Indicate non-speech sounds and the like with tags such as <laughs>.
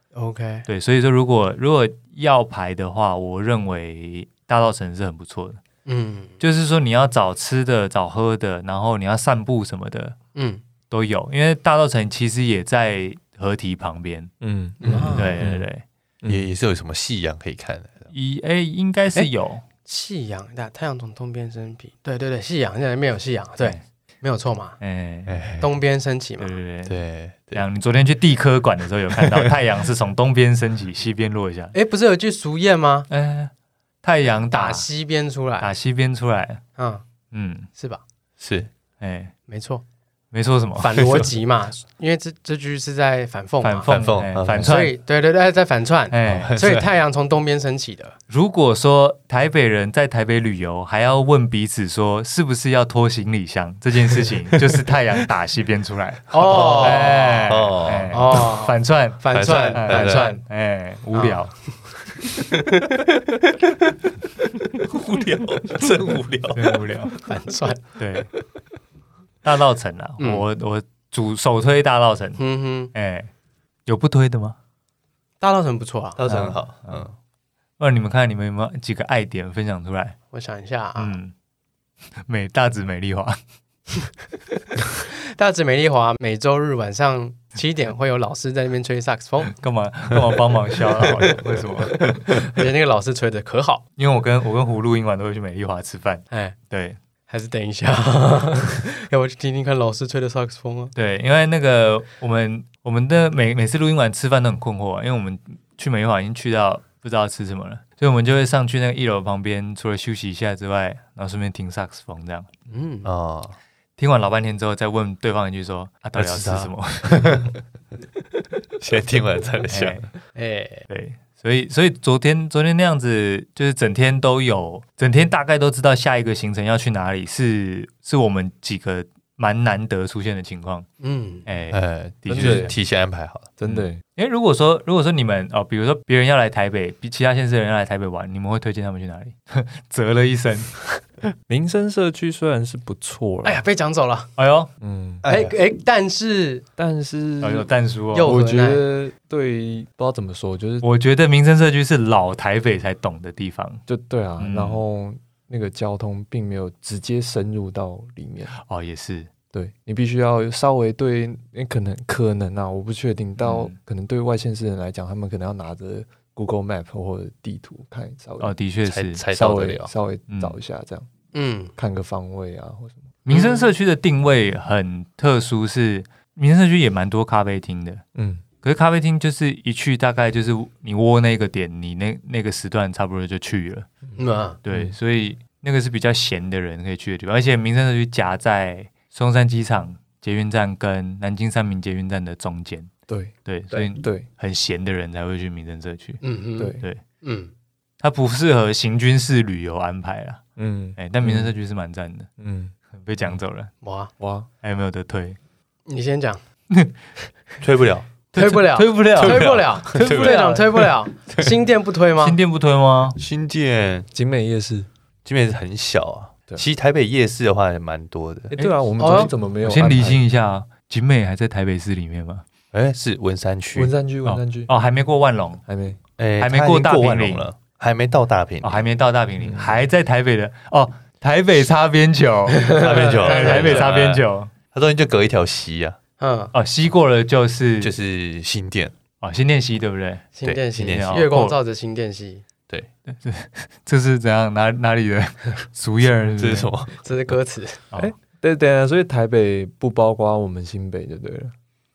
OK，对，所以说如果如果要排的话，我认为大稻城是很不错的。嗯就是说你要找吃的、找喝的，然后你要散步什么的嗯，都有，因为大稻城其实也在河堤旁边。嗯嗯嗯，啊对对对，嗯也也是有什么夕阳可以看的。一哎应该是有，夕阳，那太阳从东边升起，对对对，夕阳，那里面有夕阳，对，没有错嘛，哎，哎，东边升起嘛对，对对。对这对，样，你昨天去地科馆的时候有看到太阳是从东边升起，西边落下。哎，不是有句俗谚吗？哎，太阳打打西边出来，打西边出来，嗯，嗯，是吧？是哎，没错，没说什么，反逻辑嘛， <laughs> 因为这这句是在反讽哦反嘛，反讽讽哎嗯反所串。以嗯对对对，在 <laughs> 反串，哎，所以太阳从东边升起 <laughs> 的，如果说台北人在台北旅游还要问彼此说是不是要拖行李箱这件事情，就是太阳打西边出来。 <laughs> 哦哎哦哎哦反串反串串哎反串，哎，无聊。 <laughs> 无聊，真无聊。对，无聊。 <laughs> 反串，对，大稻城啊，嗯我我主首推大稻城。嗯哼，哎，有不推的吗？大稻城不错啊，倒是很好，嗯，不然你们看你们有没有几个爱点分享出来？我想一下啊，嗯，美大直美丽华， <laughs> 大直美丽华每周日晚上七点会有老师在那边吹萨克斯风，干嘛干嘛帮忙削了？为什么？而且那个老师吹的可好， <laughs> 因为我跟我跟胡录音完都会去美丽华吃饭。哎，对还是等一下， <laughs> 哎要不去听听看老师吹的萨克斯风啊？对，因为那个我们我们的每每次录音完吃饭都很困惑、啊，因为我们去美丽华已经去到不知道吃什么了，所以我们就会上去那个一楼旁边，除了休息一下之外，然后顺便听萨克斯风这样。嗯，哦，听完老半天之后，再问对方一句说：“啊，到底要吃要吃啥什么先听完再来？”想 <laughs> 哎。哎，对，所以所以昨天昨天那样子，就是整天都有，整天大概都知道下一个行程要去哪里，是是我们几个蛮难得出现的情况。嗯，哎、呃，的确真的是提前安排好了。真的耶，因为如果说如果说你们哦，比如说别人要来台北，比其他县市的人要来台北玩，你们会推荐他们去哪里？ <laughs> 啧了一声，民生社区虽然是不错哎呀，啦，被讲走了，哎呦，嗯，哎哎，但是但是嗯哦有蛋叔又我哦。何觉奈得对，不知道怎么说，就是我觉得民生社区是老台北才懂的地方就对啊嗯，然后那个交通并没有直接深入到里面，哦，也是对你必须要稍微对，你可能可能啊，我不确定，到嗯可能对外县市人来讲，他们可能要拿着 Google Map 或者地图看稍哦，微的确才是才稍到得微了，稍微嗯找一下，这样嗯看个方位啊或什么，民生社区的定位很特殊是，民生社区也蛮多咖啡厅的。嗯可是咖啡厅就是一去大概就是你窝那个点，你那那个时段差不多就去了。嗯啊对，嗯所以那个是比较闲的人可以去的地方，而且民生社区夹在松山机场捷运站跟南京三民捷运站的中间。对对，所以对，很闲的人才会去民生社区，嗯嗯对对，嗯它不适合行军式旅游安排啦。嗯哎、但民生社区是蛮赞的，嗯，被讲走了，哇，哇，还有没有得推？你先讲， <laughs> 推不了。推不了，推不了，推不了，推不了队长推不了，新店不推吗新？店不推吗？新店景美夜市，基本是很小啊，对其实台北夜市的话也蛮多的哎。对啊，我们哦昨天怎么没有安我排？先厘清一下啊，景美还在台北市里面吗？哎，是文山区文，山区，文山区哦，还没过万隆，还没，哎，还没它已过经大平万隆林了，还没到大平哦，林，还没到大平林，还在台北的哦，台北 <laughs> 擦边球，擦边球，哎台北擦边，球，它中间就隔一条溪啊，嗯，哦，西过了就是就就是是新店，哦，新店西对不对？新店西新店西，月光过照着新店西，这是怎样哪哪 <laughs> 里的俗谚儿？这是什？么？这是歌词。哦哎对对啊，所以台北不包括我们新北就对了，